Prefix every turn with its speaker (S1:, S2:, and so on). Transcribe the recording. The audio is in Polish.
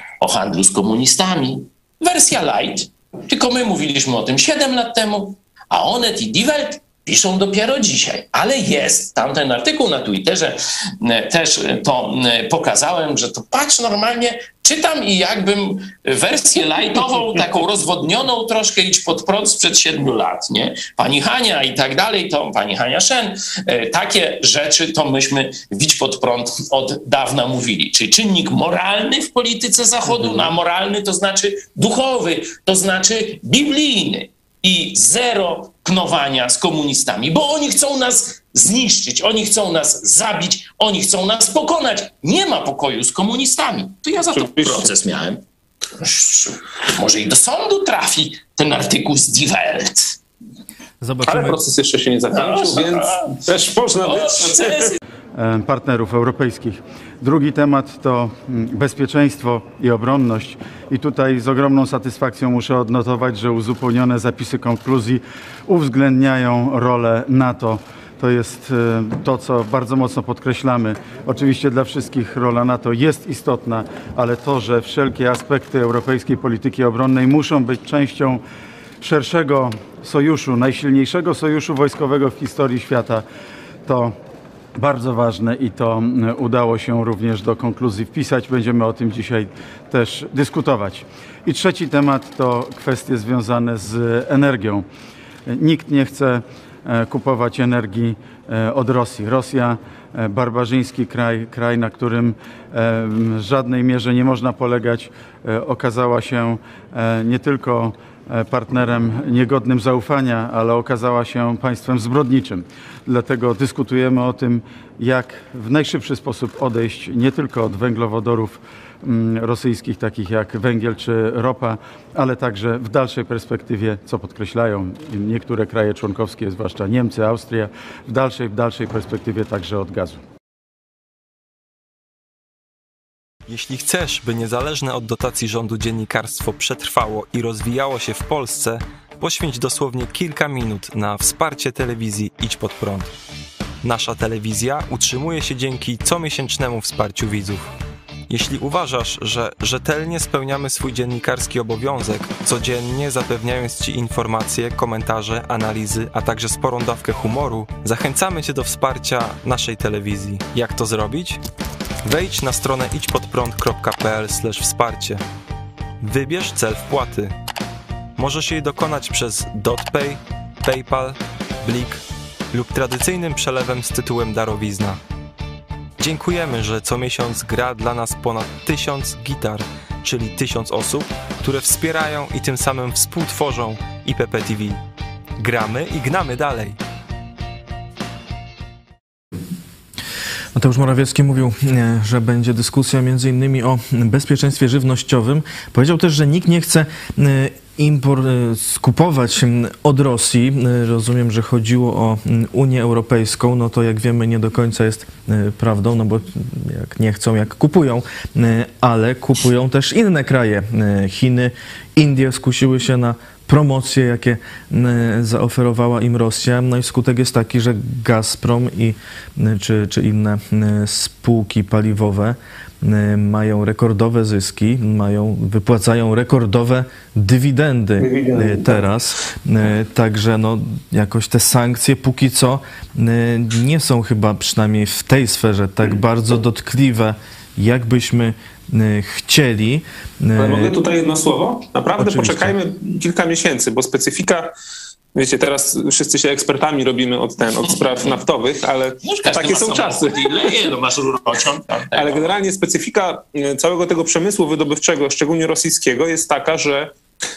S1: o handlu z komunistami, wersja light, tylko my mówiliśmy o tym 7 lat temu, a Onet i Die Welt piszą dopiero dzisiaj. Ale jest tam ten artykuł na Twitterze, e, też e, to e, pokazałem, że to patrz normalnie, czytam i jakbym wersję lightową, taką rozwodnioną troszkę idź pod prąd sprzed siedmiu lat, nie? Pani Hania i tak dalej, to pani Hania Szen, e, takie rzeczy to myśmy widź pod prąd od dawna mówili. Czyli czynnik moralny w polityce Zachodu, no, a moralny to znaczy duchowy, to znaczy biblijny i zero knowania z komunistami, bo oni chcą nas zniszczyć, oni chcą nas zabić, oni chcą nas pokonać. Nie ma pokoju z komunistami. To ja za to proces miałem. Może i do sądu trafi ten artykuł z Die Welt.
S2: Ale
S3: Zobaczymy.
S2: proces jeszcze się nie zakończył,
S1: No,
S2: więc też można
S1: O,
S2: być.
S1: procesy.
S4: Partnerów europejskich. Drugi temat to mm, bezpieczeństwo i obronność. I tutaj z ogromną satysfakcją muszę odnotować, że uzupełnione zapisy konkluzji uwzględniają rolę NATO to jest e, to, co bardzo mocno podkreślamy. Oczywiście dla wszystkich rola NATO jest istotna, ale to, że wszelkie aspekty europejskiej polityki obronnej muszą być częścią szerszego sojuszu, najsilniejszego sojuszu wojskowego w historii świata, to bardzo ważne i to udało się również do konkluzji wpisać. Będziemy o tym dzisiaj też dyskutować. I trzeci temat to kwestie związane z energią. Nikt nie chce E, kupować energii e, od Rosji. Rosja, e, barbarzyński kraj, kraj, na którym w żadnej mierze nie można polegać, okazała się nie tylko partnerem niegodnym zaufania, ale okazała się państwem zbrodniczym. Dlatego dyskutujemy o tym, jak w najszybszy sposób odejść nie tylko od węglowodorów, Mm, rosyjskich, takich jak węgiel czy ropa, ale także w dalszej perspektywie, co podkreślają niektóre kraje członkowskie, zwłaszcza Niemcy, Austria, w dalszej, w dalszej perspektywie także od gazu.
S5: Jeśli chcesz, by niezależne od dotacji rządu dziennikarstwo przetrwało i rozwijało się w Polsce, poświęć dosłownie kilka minut na wsparcie telewizji Idź Pod Prąd. Nasza telewizja utrzymuje się dzięki comiesięcznemu wsparciu widzów. Jeśli uważasz, że rzetelnie spełniamy swój dziennikarski obowiązek, codziennie zapewniając Ci informacje, komentarze, analizy, a także sporą dawkę humoru, zachęcamy Cię do wsparcia naszej telewizji. Jak to zrobić? Wejdź na stronę idźpodprąd.pl wsparcie. Wybierz cel wpłaty. Możesz jej dokonać przez DotPay, PayPal, Blik lub tradycyjnym przelewem z tytułem darowizna. Dziękujemy, że co miesiąc gra dla nas ponad tysiąc gitar, czyli tysiąc osób, które wspierają i tym samym współtworzą IPP TV. Gramy i gnamy dalej.
S3: Mateusz Morawiecki mówił, że będzie dyskusja między innymi o bezpieczeństwie żywnościowym. Powiedział też, że nikt nie chce e, import e, skupować od Rosji. Rozumiem, że chodziło o Unię Europejską. No to jak wiemy nie do końca jest prawdą, no bo jak nie chcą, jak kupują, ale kupują też inne kraje. Chiny, Indie skusiły się na promocje, jakie zaoferowała im Rosja. No i skutek jest taki, że Gazprom i, czy, czy inne spółki paliwowe mają rekordowe zyski, mają, wypłacają rekordowe dywidendy, dywidendy tak. teraz. Także no, jakoś te sankcje póki co nie są chyba przynajmniej w tej sferze tak bardzo dotkliwe, jakbyśmy Y, chcieli.
S2: Ale mogę tutaj jedno słowo? Naprawdę Oczywiście. poczekajmy kilka miesięcy, bo specyfika Wiecie, teraz wszyscy się ekspertami robimy od, ten, od spraw naftowych, ale takie są czasy.
S1: Nie, no masz rurociąg.
S2: Ale generalnie specyfika y, całego tego przemysłu wydobywczego, szczególnie rosyjskiego, jest taka, że